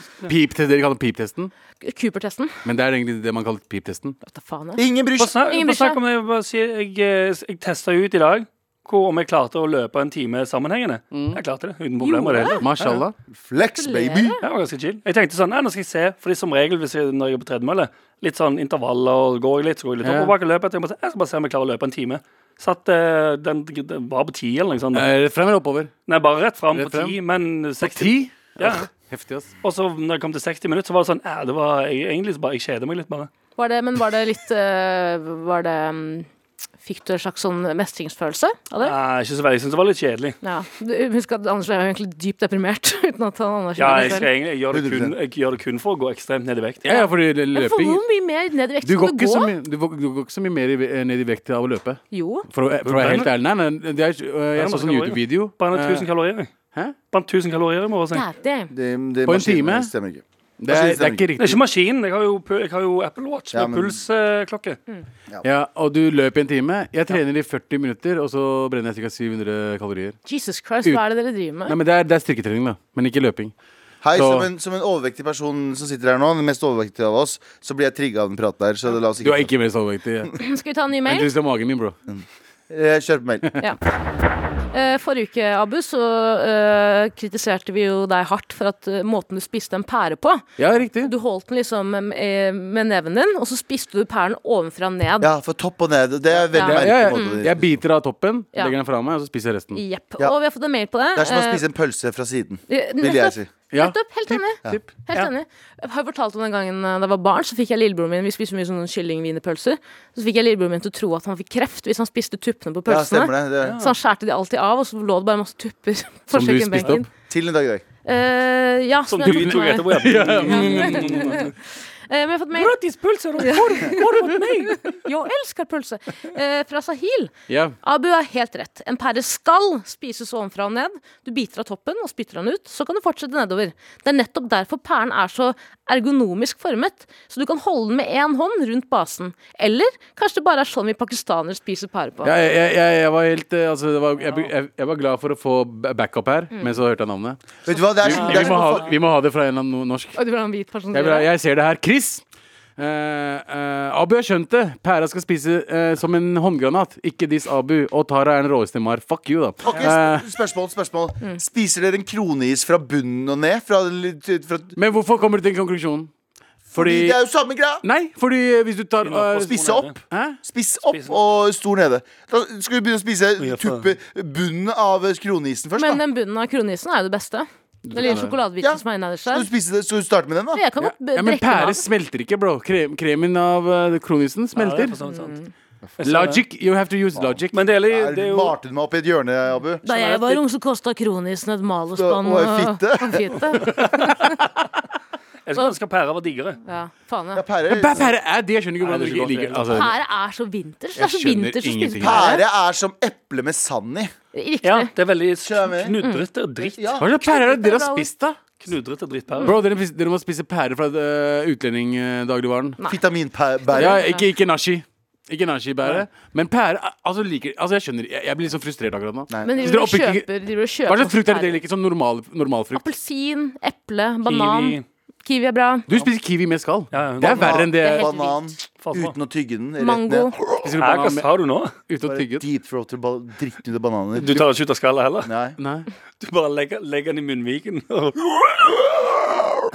Pip dere kaller det pip-testen, Cooper-testen. men det er egentlig det man kaller pip-testen. Vet da faen, jeg. Ingen bryr Bare seg. snak, Ingen bare bryr seg. snakk om det. Jeg, bare sier, jeg, eh, jeg testa ut i dag hvor om jeg klarte å løpe en time sammenhengende. Jeg klarte det uten problemer. Det. hele tatt. Mashallah. Flex, baby. Ja, Det var ganske chill. Jeg tenkte sånn, nei, nå skal jeg se, fordi som regel hvis jeg, når jeg er på tredemølle, litt sånn intervaller, og går jeg litt, så går jeg litt Ja. opp og bak og løper. Jeg, tenkte bare sånn, jeg skal bare se om jeg klarer å løpe en time. Satt, eh, den, den var på ti eller noe sånt. Eh, Frem eller oppover? Nei, bare rett fram Rett på ti, men 60. Ti? Ja. Heftig, ass. Og så når jeg kom til 60 minutter, så var det sånn, eh, det var jeg, egentlig så bare, jeg kjeder meg litt bare. Var det, men var det litt eh, Var det mm, Fikk du en slags sånn mestringsfølelse av det? Nei, ikke så veldig, jeg synes det var litt kjedelig. Ja. Du, Husk at Anders var jo egentlig dypt deprimert. Uten at han Ja, anerkjenner jeg, det skal selv. egentlig, jeg, gjør det kun, jeg gjør det kun for å gå ekstremt ned i vekt. Ja, ja, fordi det- Men for løping hvor mye mer ned i vekt du skal går, du ikke så gå? mye, du, går, du går ikke så mye mer i, ve- eh, ned i vekt av å løpe. Jo. For, å- for å være helt ærlig, nei, nei, det er, ikke- øh, jeg Brenner så sånn kalorier. YouTube-video. Bare Eh, 1000 kalorier. Hæ? Bare 1000 kalorier i morgen. så jeg- Daddy. Det, det, På en maskinen time? Stemmer ikke. Det er, det er ikke Det er riktig. ikke maskinen. Jeg har jo, pu- jeg har jo Apple Watch med Ja, men- pulsklokke. Ja, og du løper i en time. Jeg trener i 40 minutter, og så brenner jeg ca. 700 kalorier. Jesus Christ, hva er det dere driver Nei, med? men det er, det er styrketrening, da. Men ikke løping. Hei, Så- som en, som en overvektig person som sitter her nå, den mest overvektige av oss, så blir jeg trigga av den praten der. Så la oss Du ikke, er ikke mer overvektig. Skal vi ta en ny Men mail? du ser magen min, bro. Eh, Kjør på mail. Ja. Eh, Forrige uke, Abu, så eh, kritiserte vi jo deg hardt for at eh, måten du spiste en pære på Ja, riktig. Du holdt den liksom eh, med neven din, og så spiste du pæren ovenfra og ned. Ja, for topp og ned. Det er Ja, veldig Ja, merkelig. ja, måte å jeg, drive. jeg biter av toppen, Ja. legger den fra meg, og så spiser jeg resten. Jepp. Ja. Og vi har fått en mail på det. Det er som å Eh, spise en pølse fra siden, eh, vil jeg si. Ja. Nettopp. Helt enig. Tipp. Helt Ja. enig. Jeg har fortalt om den gangen eh, da jeg var barn, så fikk jeg lillebroren min Vi spiser mye sånne kyllingwienerpølser. Så fikk jeg lillebroren min til å tro at han fikk kreft hvis han spiste tuppene på Ja, pølsene. stemmer det. det er. så han skjærte de alltid av, og så lå det bare masse tupper. på Som du kjøkkenbenken. spiste opp. Til en dag i dag. Eh, ja, Som som du jeg tok med tok meg. etterpå. ja. Eh, men jeg har fått mail Gratis pølser! og hvor- hvor mot meg? Jeg elsker pølse! Eh, fra Sahil. Ja. Abu har helt rett. En pære skal spises ovenfra og ned. Du biter av toppen og spytter den ut. Så kan du fortsette nedover. Det er nettopp derfor pæren er så ergonomisk formet, så du kan holde den med én hånd rundt basen. Eller kanskje det bare er sånn vi pakistanere spiser pære på. Ja, jeg, jeg, jeg, jeg var helt eh, altså, det var, jeg, jeg, jeg var glad for å få ba- backup her, Mm. men så hørte jeg navnet. Vet du hva, det er, som- det Vi er må, som- ha, vi må ha det fra en eller annen norsk. Og du vil ha en hvit person Jeg, til vil, å ha- gjøre det? jeg ser det her. Chris! Eh, eh, Abu, jeg skjønte det. Pæra skal spise eh, som en håndgranat. Ikke diss Abu. Og Tara er den råeste mar. Fuck you, da. Ok, Eh, sp- spørsmål, spørsmål. Spiser dere en kroneis fra bunnen og ned? Fra, fra, men hvorfor kommer du til den konklusjonen? Fordi det er jo samme greia! Nei, fordi hvis du tar må eh, få Spisse opp. Hæ? Spiss opp og stor nede. Da skal vi begynne å spise tuppe bunnen av kronisen først, Men da. den bunnen av kronisen er jo det beste. Den lille sjokoladebiten Ja. som er innerst Skal der. du, spise det, skal du starte med den, da? Jeg kan godt b- Ja, men brekke den pære av. smelter ikke, bro. Krem, kremen av eh, kronisen Ja, det er smelter. for sånn sant. Logic. You have to use logic. Men det er, jo- det er Er- jo Malte du meg opp i et hjørne, Abu? Da jeg var ung, så kosta kronisen et mal og spann Og en fitte. konfitte. Jeg skulle ønske pæra var diggere. Ja, faen ja. Ja, pære, Pæ- Pære er det. Jeg skjønner ikke Nei, hvordan det du er ikke ikke liker godt. altså, Pære er så vinters. Det er Jeg så skjønner vinters å spise ingenting. pære. pære er som eple med sand i. Riktig. Ja, det er veldig Skjønner jeg. knudrete og dritt. Ja. Hva slags pære er det dere har spist, da? Knudrete drittpære. Bro, dere, spis- dere må spise pære fra uh, utlendingdagligvaren. Ja, Vitaminbære. ikke, ikke nashi. Ikke nashi-bære. Men pære Altså, liker, altså jeg skjønner Jeg, jeg blir litt sånn frustrert akkurat nå. Nei. Men de driver Så dere og oppgir kjøper, ikke- de driver og Hva kjøper slags frukt er det pærer. dere liker? Sånn normal, normalfrukt? Appelsin, eple, banan. Kiwi. Kiwi er bra. Du spiser kiwi med skall. Ja, ja. Det er verre enn det helt Eh, Banan Faen, faen. uten å tygge den. rett Mango. ned. spiser du Hæ, Hva banan med sa du nå? uten å Bare tygge. den? Deep throater, bal- dritt ut av bananer. Du tar ikke ut av skallet heller? Nei. Nei. Du bare legger, legger den i munnviken.